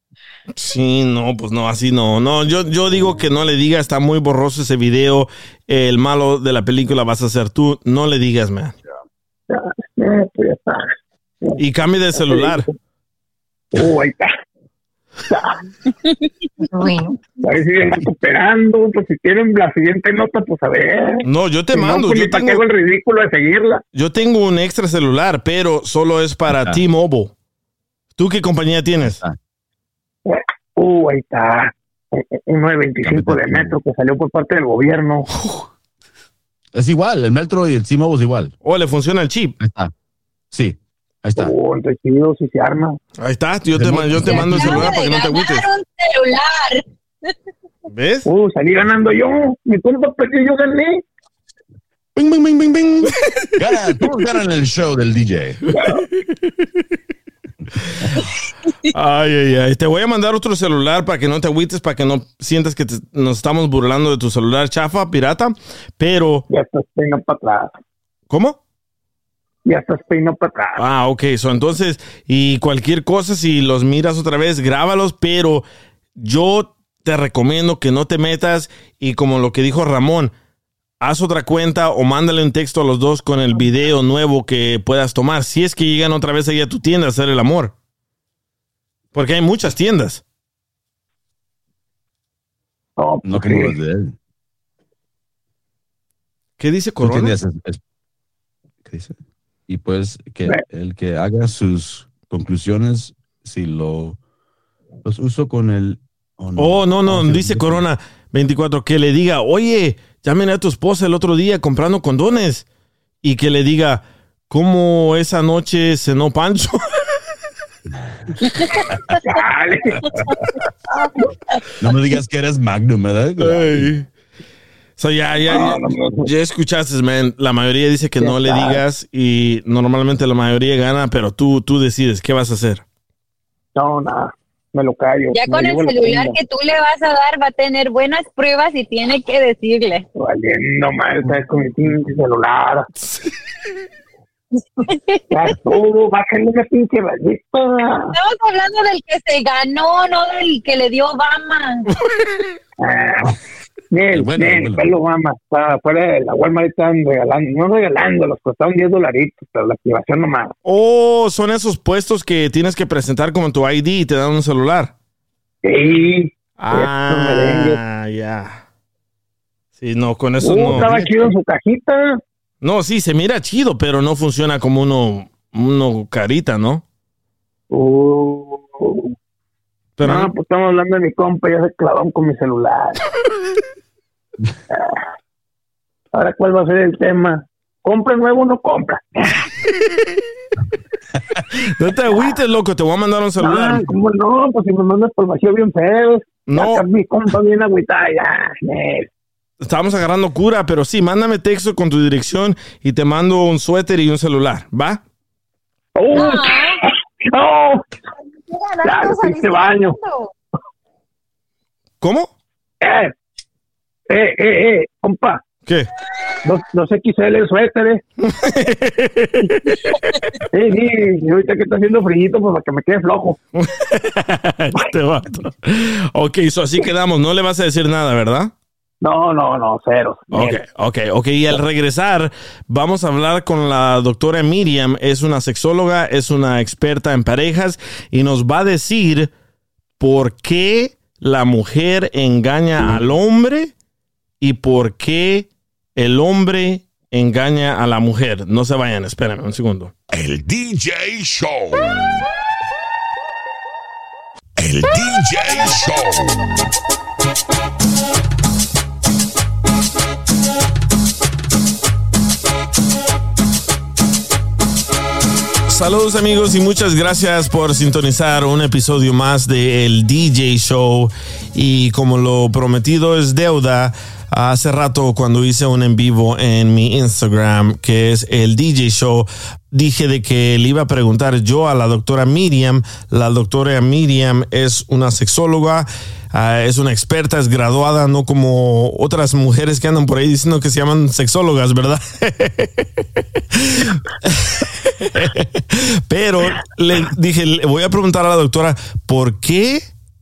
Sí, no, pues no, así no. No, yo, yo digo que no le digas, está muy borroso ese video. El malo de la película vas a ser tú. No le digas, man. Ya, pues ya está. Y cambie de celular. Uh, ahí está. Bueno. A ver si siguen recuperando, pues si tienen la siguiente nota, pues a ver. No, yo te Si no, mando. pues, yo, tengo, hago el ridículo de seguirla. yo tengo un extra celular, pero solo es para Ajá. T-Mobile. ¿Tú qué compañía tienes? Uh, ahí está. Un 925 de metro que salió por parte del gobierno. Es igual, el Metro y el T-Mobile es igual. ¿O le funciona el chip? Ahí está. Sí, ahí está. Uh, entonces chido, si se arma. Ahí está. Yo te, yo te mando el celular para que no te agüites. celular. ¿Ves? Uh, salí ganando yo. Mi culpa perdió, yo gané. Bing, bing, bing, bing, bing. Gana, todos ganan el show del DJ. Ay, ay, ay. Te voy a mandar otro celular para que no te agüites, para que no sientas que te- nos estamos burlando de tu celular chafa, pirata. Pero, Ya estás peino para atrás. ¿cómo? Ya estás peino para atrás. Ah, ok. So, entonces, y cualquier cosa, si los miras otra vez, grábalos, pero yo te recomiendo que no te metas y como lo que dijo Ramón, haz otra cuenta o mándale un texto a los dos con el video nuevo que puedas tomar. Si es que llegan otra vez ahí a tu tienda a hacer el amor. Porque hay muchas tiendas. No, No pues, como de él. ¿Qué dice ¿Tú Corona? ¿Qué dice? Y pues que el que haga sus conclusiones, si lo los uso con el... Oh, Oh, no, no, Ah, dice. Corona 24 que le diga, oye, llamen a tu esposa el otro día comprando condones. Y que le diga, ¿cómo esa noche cenó Pancho? No me digas que eres Magnum, ¿verdad? Ay. So, ya, ya, ya, No, no, no. ya escuchaste, man. La mayoría dice que no le digas y normalmente la mayoría gana, pero tú, tú decides qué vas a hacer. No, nada. Me lo callo. Ya con el la celular que tú le vas a dar va a tener buenas pruebas y tiene que decirle. Valiendo mal, sabes, con mi pinche celular. ya estuvo, bájale ese pinche maldito. Estamos hablando del que se ganó, no del que le dio Obama. Bien, bueno, bien, bueno. pelo mamá. Está fuera de la Walmart están regalando, no regalando, los costaron 10 dolaritos, pero la activación nomás. Oh, son esos puestos que tienes que presentar como tu ID y te dan un celular. Sí. Ah, ya. Sí, no, con eso Uh, no. estaba chido en su cajita. No, sí, se mira chido, pero no funciona como uno, uno carita, ¿no? Uh, Pero no, pues estamos hablando de mi compa, ya se clavó con mi celular. Ah, Ahora, ¿cuál va a ser el tema? ¿Compra nuevo o no compra? no te agüites, loco, te voy a mandar un celular. Ah, ¿cómo no? Pues si me mandas por vacío bien feo. No. Mi compa bien agüitada, ya. Estábamos agarrando cura, pero sí, mándame texto con tu dirección y te mando un suéter y un celular, ¿va? ¡Oh! Ah. Pinche baño. ¿Cómo? Eh, eh, eh, eh, compa. ¿Qué? Dos, dos XL suéteres. sí, sí, y ahorita que está haciendo frío, pues para que me quede flojo. Este vato. Ok, so así quedamos, no le vas a decir nada, ¿verdad? No, no, no, cero. Ok, ok, ok. Y al regresar, vamos a hablar con la doctora Miriam. Es una sexóloga, es una experta en parejas y nos va a decir por qué la mujer engaña al hombre y por qué el hombre engaña a la mujer. No se vayan, espérenme un segundo. El DJ Show. El DJ Show. Saludos amigos y muchas gracias por sintonizar un episodio más de El DJ Show. y como lo prometido es deuda, hace rato cuando hice un en vivo en mi Instagram, que es el DJ Show, dije de que le iba a preguntar yo a la doctora Miriam. La doctora Miriam es una sexóloga. ah, es una experta, es graduada, no como otras mujeres que andan por ahí diciendo que se llaman sexólogas, ¿verdad? Pero le dije, le voy a preguntar a la doctora, ¿por qué